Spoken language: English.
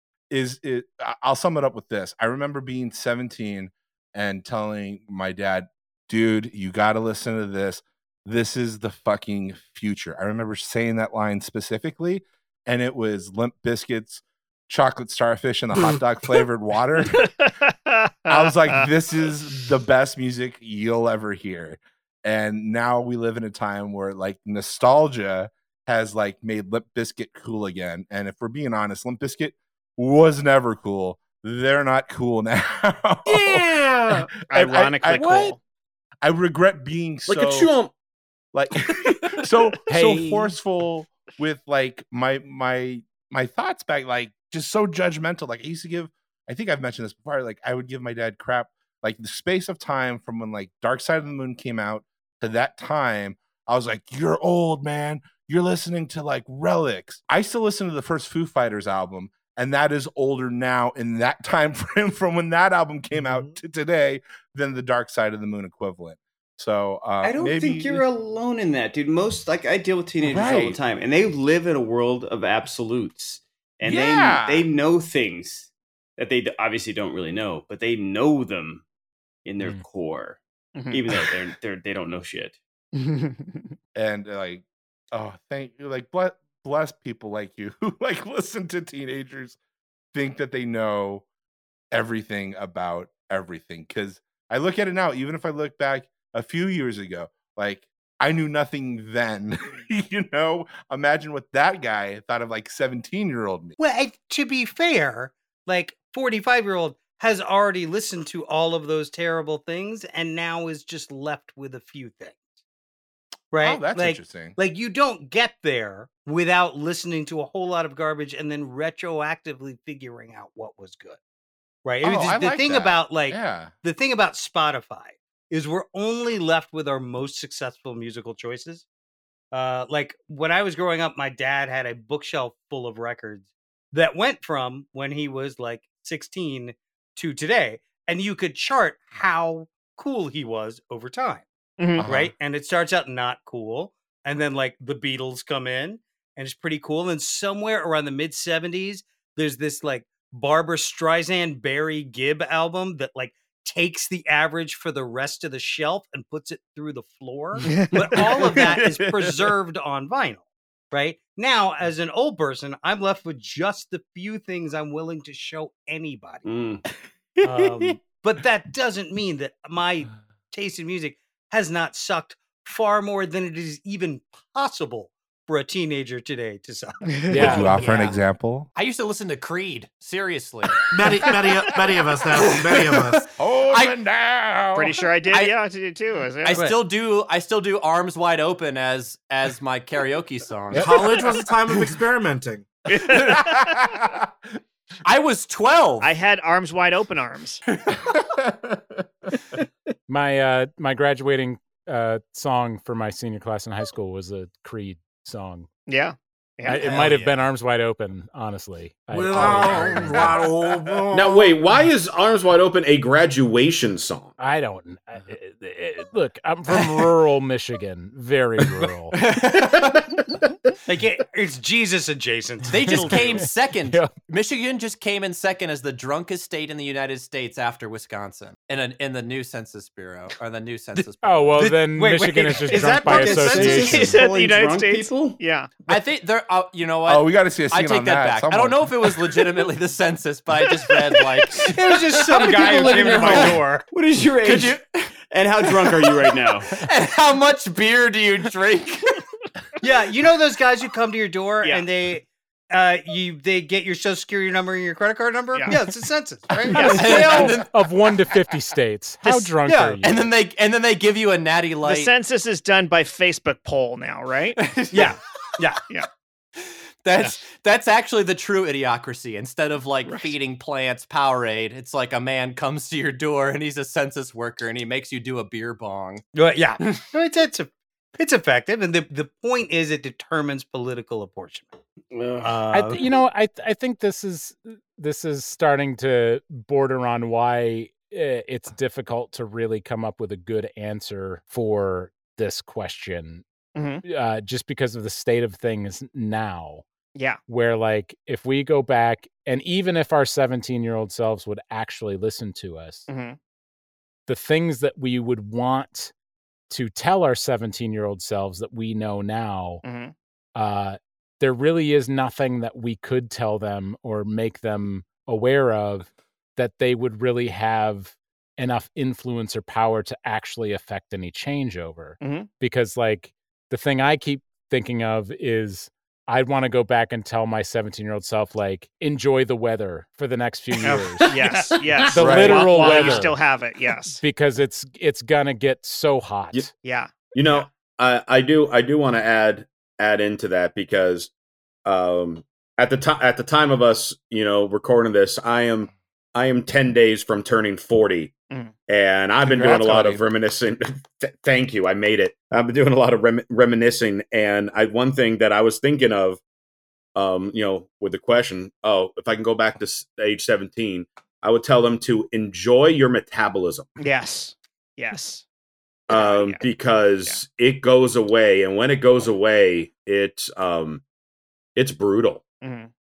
is it. I- I'll sum it up with this. I remember being 17 and telling my dad, "Dude, you got to listen to this. This is the fucking future." I remember saying that line specifically, and it was Limp Biscuits, chocolate starfish, and the hot dog flavored water. I was like, this is the best music you'll ever hear. And now we live in a time where like nostalgia has like made Limp Biscuit cool again. And if we're being honest, Limp Biscuit was never cool. They're not cool now. Yeah. And I- Ironically I- cool. I regret being Like so a chump. like so so Hey. forceful with like my my my thoughts back like just so judgmental like i used to give i think i've mentioned this before like i would give my dad crap like the space of time from when like dark side of the moon came out to that time i was like you're old man you're listening to like relics i still listen to the first foo fighters album and that is older now in that time frame from when that album came out to today than the dark side of the moon equivalent so uh, I don't think you're alone in that, dude. Most like I deal with teenagers all the Right. time, and they live in a world of absolutes, and Yeah. they they know things that they d- obviously don't really know, but they know them in their Mm. core, Mhm. even though they're, they're they don't know shit. Mm-hmm. and uh, like oh thank you like bless, bless people like you who like listen to teenagers think that they know everything about everything because i look at it now even if i look back a few years ago like i knew nothing then you know imagine what that guy thought of like 17 year old me Well, I, to be fair, like 45 year old has already listened to all of those terrible things and now is just left with a few things. Right? oh that's like, interesting like you don't get there without listening to a whole lot of garbage and then retroactively figuring out what was good. Right? It was Oh, just- I the like thing that. about like yeah the thing about Spotify is we're only left with our most successful musical choices. Uh, like when I was growing up, my dad had a bookshelf full of records that went from when he was like 16 to today, and you could chart how cool he was over time, Mhm. Uh-huh. Mm-hmm. right? And it starts out not cool, and then like the Beatles come in, and it's pretty cool. And somewhere around the mid 70s, there's this like Barbara Streisand Barry Gibb album that like takes the average for the rest of the shelf and puts it through the floor. But all of that is preserved on vinyl, right? Now, as an old person, I'm left with just the few things I'm willing to show anybody. Mm. Um, but that doesn't mean that my taste in music has not sucked far more than it is even possible for a teenager today to suck. would Oh, you offer an Yeah. example I used to listen to Creed. Seriously. Many, many, many of us have. Many of us. oh I- now Pretty sure I did. I- yeah, I did too. Is it? I still do I still do arms wide open as as my karaoke song. College was a time of experimenting. I was 12. I had arms wide open arms. My uh my graduating uh song for my senior class in high school was a Creed song. Yeah. Yeah. I, it Hell might have yeah. been arms wide open, honestly. I With totally arms agree. wide open. Now wait, why is Arms Wide Open a graduation song? I don't I, Mm-hmm. I- I- look. I'm from rural Michigan, very rural. Like it, it's Jesus adjacent. they just came second. Yeah. Michigan just came in second as the drunkest state in the United States after Wisconsin in an, in the new Census Bureau or the new Census Bureau. Oh well, Th- then wait, Michigan wait, is just is drunk that by fucking census? association. Is that the Pulling United drunk States? people? Yeah. I think they're. Uh, you know what? oh we got to see a scene I take on that that, back. I don't somewhere. know if it was legitimately the census, but I just read like. It was just some many guy people who live came in to your my home? door. What is your Could age? you? And how drunk are you right now? And how much beer do you drink? Yeah, you know those guys who come to your door Yeah. and they uh you they get your social security number and your credit card number? Yeah. Yeah, it's a census, right? Yeah. And Scale then- of one to fifty states. How This- drunk yeah, are you? And then they and then they give you a natty The light. census is done by Facebook poll now, right? Yeah. that's that's actually the true idiocracy. Instead of like feeding plants Powerade, it's like a man comes to your door and he's a census worker and he makes you do a beer bong. Well, yeah. No, it's it's a, it's effective and the, the point is it determines political apportionment. Ugh. I Uh, th- you know, I th- I think this is this is starting to border on why eh, it's difficult to really come up with a good answer for this question, Mhm. uh, just because of the state of things now. Yeah. Where like if we go back, and even if our seventeen year old selves would actually listen to us, Mhm. the things that we would want to tell our seventeen year old selves that we know now Mhm. uh, there really is nothing that we could tell them or make them aware of that they would really have enough influence or power to actually affect any change over. Mhm. Because, like, the thing I keep thinking of is I'd want to go back and tell my 17 year old self, like, enjoy the weather for the next few years. yes, yes. The While- literal while you weather. still have it. Yes. because it's it's gonna get so hot. Yeah. Yeah. You know, I, I do I do want to add add into that because um at the time at the time of us, you know, recording this, I am I am 10 days from turning 40. Mm. And I've been doing a Congrats, lot buddy. of reminiscing. Th- thank you. I made it. I've been doing a lot of rem- reminiscing and I one thing that I was thinking of um, you know, with the question, oh, if I can go back to s- age 17, I would tell them to enjoy your metabolism Yes. Yes. um Yeah. because it goes away and when it goes away it's um it's brutal Mhm.